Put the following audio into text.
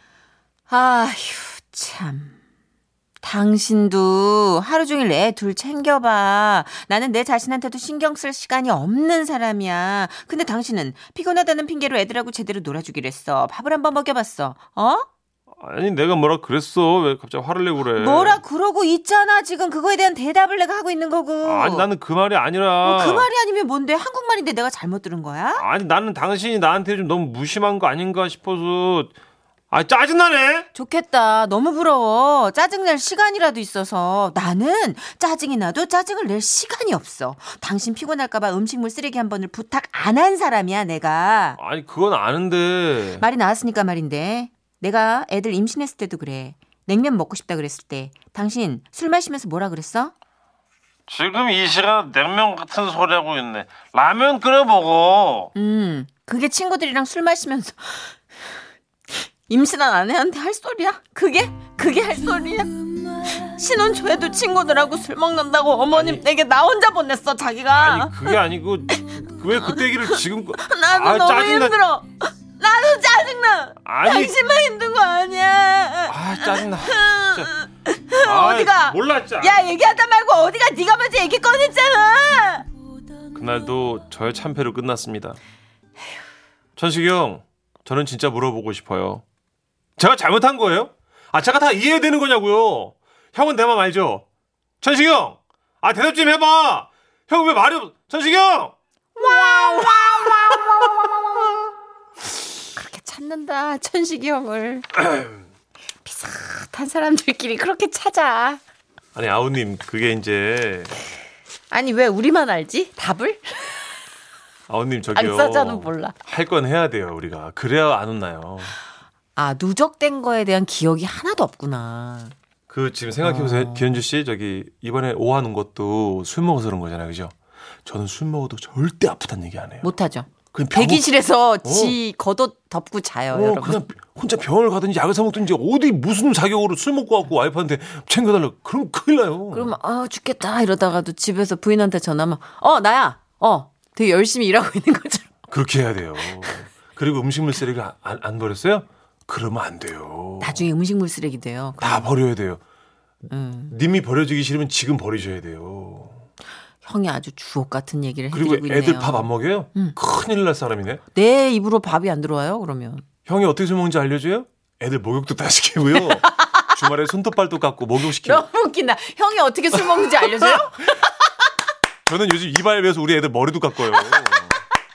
아휴 참. 당신도 하루 종일 애 둘 챙겨봐. 나는 내 자신한테도 신경 쓸 시간이 없는 사람이야. 근데 당신은 피곤하다는 핑계로 애들하고 제대로 놀아주기로 했어. 밥을 한번 먹여봤어. 어? 아니 내가 뭐라 그랬어? 왜 갑자기 화를 내고 그래? 뭐라 그러고 있잖아. 지금 그거에 대한 대답을 내가 하고 있는 거고. 아니 나는 그 말이 아니라. 어, 그 말이 아니면 뭔데? 한국말인데 내가 잘못 들은 거야? 아니 나는 당신이 나한테 좀 너무 무심한 거 아닌가 싶어서 아 짜증나네. 좋겠다. 너무 부러워. 짜증낼 시간이라도 있어서. 나는 짜증이 나도 짜증을 낼 시간이 없어. 당신 피곤할까봐 음식물 쓰레기 한 번을 부탁 안 한 사람이야, 내가. 아니 그건 아는데. 말이 나왔으니까 말인데. 내가 애들 임신했을 때도 그래. 냉면 먹고 싶다 그랬을 때. 당신 술 마시면서 뭐라 그랬어? 지금 이 시간 냉면 같은 소리 하고 있네. 라면 끓여 먹어. 음, 그게 친구들이랑 술 마시면서 임신한 아내한테 할 소리야? 그게 그게 할 소리야? 신혼 초에도 친구들하고 술 먹는다고 어머님 댁에 나 혼자 보냈어 자기가. 아니 그게 아니고 왜 그 얘기를 지금? 나도 아, 너무 짜증나- 힘들어. 나도 짜증나. 아니. 당신만 힘든 거 아니야. 아 짜증나. 진짜. 아이, 어디가? 몰라 진짜. 야 얘기하다 말고 어디가 네가 먼저 얘기 꺼냈잖아. 그날도 저의 참패로 끝났습니다. 천식이 형, 저는 진짜 물어보고 싶어요. 제가 잘못한 거예요? 아, 제가 다 이해해야 되는 거냐고요. 형은 내 맘 알죠? 천식이 형, 아 대답 좀 해봐. 형 왜 말이 없? 천식이 형, 그렇게 찾는다 천식이 형을. 비슷한 사람들끼리 그렇게 찾아. 아니 아우님 그게 이제 아니 왜 우리만 알지? 답을? 아우님 저기요. 당사자는 몰라. 할 건 해야 돼요 우리가. 그래야 안 혼나요. 아 누적된 거에 대한 기억이 하나도 없구나. 그 지금 아. 생각해보세요. 기현주 씨 저기 이번에 오한 온 것도 술 먹어서 그런 거잖아요, 그죠? 저는 술 먹어도 절대 아프다는 얘기 안 해요. 못하죠. 그냥 병원- 대기실에서 지 겉옷 덮고 자요, 어, 여러분. 그냥 혼자 병원을 가든지 약을 사 먹든지 어디 무슨 자격으로 술 먹고 왔고 와이프한테 챙겨달라. 그럼 큰일 나요. 그러면 아 죽겠다 이러다가도 집에서 부인한테 전화하면 어 나야 어 되게 열심히 일하고 있는 거죠. 그렇게 해야 돼요. 그리고 음식물 쓰레기 안, 안- 안 버렸어요? 그러면 안 돼요. 나중에 음식물 쓰레기 돼요. 다 버려야 돼요. 음, 님이 버려지기 싫으면 지금 버리셔야 돼요. 형이 아주 주옥 같은 얘기를 그리고 해드리고 있네요. 음. 애들 밥 안 먹여요? 큰일 날 사람이네. 내 입으로 밥이 안 들어와요 그러면. 형이 어떻게 술 먹는지 알려줘요? 애들 목욕도 다 시키고요. 주말에 손톱발도 깎고 목욕시키고. 너무 웃긴다. 형이 어떻게 술 먹는지 알려줘요? 저는 요즘 이발에서 우리 애들 머리도 깎아요.